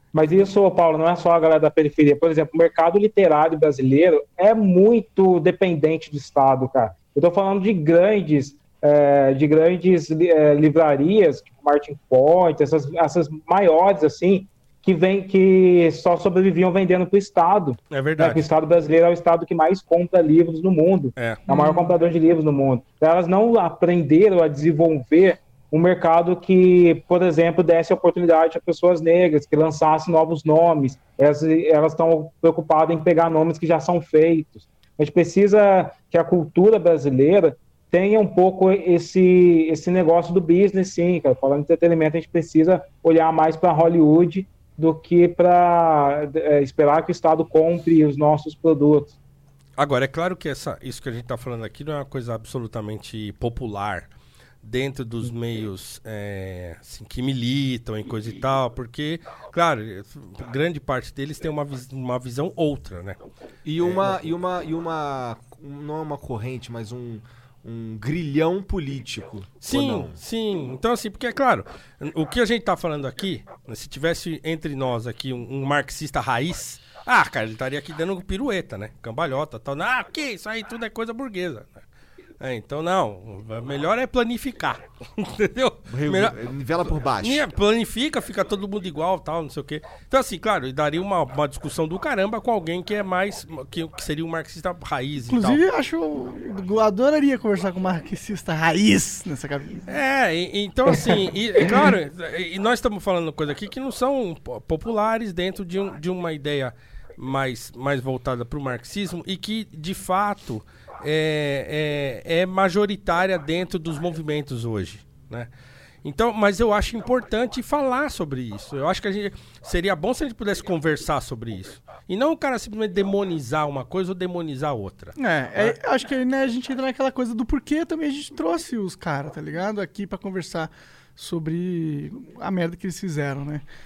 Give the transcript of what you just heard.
Mas isso, Paulo, não é só a galera da periferia. Por exemplo, o mercado literário brasileiro é muito dependente do Estado, cara. Eu tô falando de grandes, é, de grandes é, livrarias, tipo Martin Point, essas, essas maiores, assim, que, vem, que só sobreviviam vendendo para o Estado. É né? Que o verdade. Estado brasileiro é o Estado que mais compra livros no mundo. É. É o maior comprador de livros no mundo. Então, elas não aprenderam a desenvolver um mercado que, por exemplo, desse oportunidade a pessoas negras, que lançasse novos nomes. Elas elas estão preocupadas em pegar nomes que já são feitos. A gente precisa que a cultura brasileira tenha um pouco esse, esse negócio do business, sim, cara. Falando de entretenimento, a gente precisa olhar mais para Hollywood do que para esperar que o Estado compre os nossos produtos. Agora, é claro que essa, isso que a gente está falando aqui não é uma coisa absolutamente popular dentro dos meios é, assim, que militam e coisa e tal, porque, claro, grande parte deles tem uma, vis- uma visão outra, né? E uma, e uma, e uma, não é uma corrente, mas um, um grilhão político. Sim, sim. Então, assim, porque, é claro, o que a gente tá falando aqui, né, se tivesse entre nós aqui um, um marxista raiz, ah, cara, ele estaria aqui dando pirueta, né? Cambalhota tal. Ah, que isso aí tudo é coisa burguesa. É, então, não. Melhor é planificar. Entendeu? Melhor, Nivela por baixo. Planifica, fica todo mundo igual, tal, não sei o quê. Então, assim, claro, e daria uma, uma discussão do caramba com alguém que é mais. que, que seria um marxista raiz e tal. Inclusive, eu acho. Eu adoraria conversar com um marxista raiz nessa cabeça. É, e- então assim, e, claro, e nós estamos falando coisa aqui que não são po- populares dentro de, um- de uma ideia mais, mais voltada para o marxismo e que, de fato, é, é, é majoritária dentro dos movimentos hoje, né? Então, mas eu acho importante falar sobre isso. Eu acho que a gente seria bom se a gente pudesse conversar sobre isso. E não o cara simplesmente demonizar uma coisa ou demonizar outra. É, é, acho que né, a gente entra naquela coisa do porquê também a gente trouxe os caras, tá ligado? Aqui pra conversar sobre a merda que eles fizeram, né?